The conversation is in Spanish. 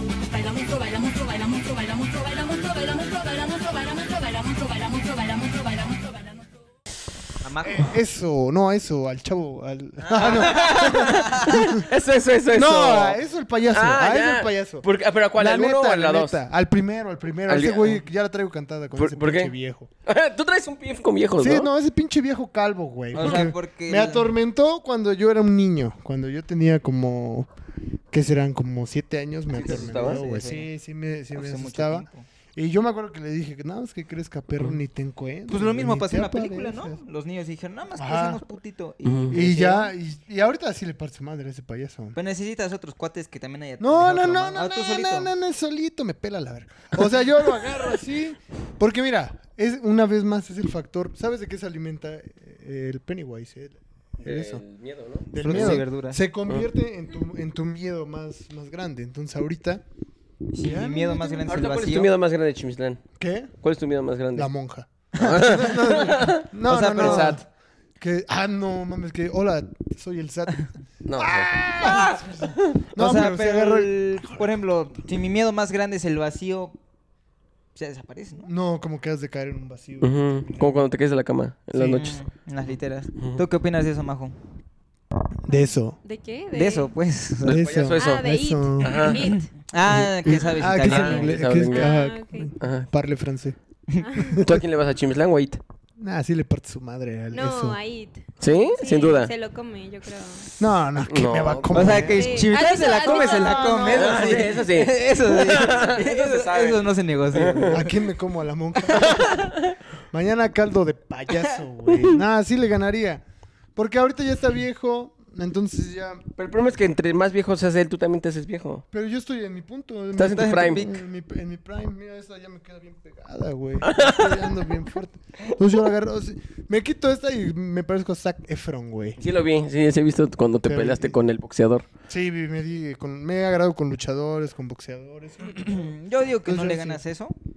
Baila mucho, baila mucho, baila mucho, baila mucho, baila mucho, baila mucho, baila mucho, baila mucho, baila mucho, baila mucho, baila mucho, baila mucho, baila mucho. Amajo. Eso, no, a eso, al chavo. Al... Eso, eso, eso, Ah, eso. no, a eso el payaso. Ah, a eso ya. el payaso. Porque- ah, ¿Pero a cuál? La ¿Al uno neta, o a la dos? neta, Al primero, al primero. Al- ese güey ya la traigo cantada con ¿Por- ese por qué? pinche viejo. Tú traes un pif con viejos, Sí, ¿no? no, ese pinche viejo calvo, güey. O sea, porque Me el- atormentó cuando yo era un niño. Cuando yo tenía como. ¿Qué serán? Como siete años me ¿Sí te asustaba? atormentó, güey. Sí, Sí, sí me, sí me Hace mucho asustaba. tiempo. Y yo me acuerdo que le dije que no, es que crees que perro ni te encuentro. Pues lo mismo pasó en la la película, ¿no? Pues Los niños dijeron, nada más que Ajá. hacemos putito. Y, Ujú. Y ya, y, y ahorita sí le parte su madre a ese payaso. Pues necesitas otros cuates que también haya. No, dejado no, no, traumado. no, Ah, tú no, solito. no, no, no, solito me pela la verga. O sea, yo lo agarro así. Porque mira, es una vez más es el factor. ¿Sabes de qué se alimenta eh, el Pennywise? El- el eso. El miedo, ¿no? Del Eh, Frutas y miedo. verduras. Se convierte en tu, en tu miedo más, más grande. Entonces ahorita, Sí, Ya, no, mi miedo no más tengo- grande es el Ahorita, ¿cuál es tu vacío. miedo más grande, Chimislán? ¿qué? ¿Cuál es tu miedo más grande? La monja. O no, sea, no, pero no. sad. Que, ah, no, mames, que hola, soy el SAT. No, No, o sea, pero pero, se agarra el- por ejemplo, si mi miedo más grande es el vacío, se desaparece, ¿no? No, como que has de caer en un vacío. pues, Ujú, Como cuando te caes de la cama en las Sí. noches. Mm, En las literas. ¿Tú qué opinas de eso, Majo? De eso. ¿De qué? De eso, pues. Del De payaso eso. Ah, de Eso. It. Ajá. It. Ah, ¿qué sabes Ah, que es italiano? en inglés. Ah, que es- inglés. ah, Ah, Ajá. Parle francés. ¿Tú a quién le vas a Chimislán, güey? Nah, sí le parte su madre al eso. No, a It. ¿Sí? Sin duda. Se lo come, yo creo. No, no, que No. me va a comer. O sea, que Sí. Chimitlán ¿Has se la visto- come, has se la visto- come. No, no, sí, eso sí. Eso sí. Eso se sabe. Eso no se negocia. güey. ¿A quién me como a la monja? Mañana caldo de payaso, güey. Nah, sí le ganaría. Porque ahorita ya está viejo, entonces ya... Pero el problema es que entre más viejo se hace él, tú también te haces viejo. Pero yo estoy en mi punto. en Estás mi- en tu prime. En mi, en mi prime, mira, esa ya me queda bien pegada, güey. Estoy dando bien fuerte. Entonces yo la agarro. así. me quito esta y me parezco a Zac Efron, güey. Sí lo vi, sí, sí he visto cuando te Pero- peleaste con el boxeador. Sí, vi- me, di con- me he agarrado con luchadores, con boxeadores. Yo digo que no Entonces, le sí. ganas eso.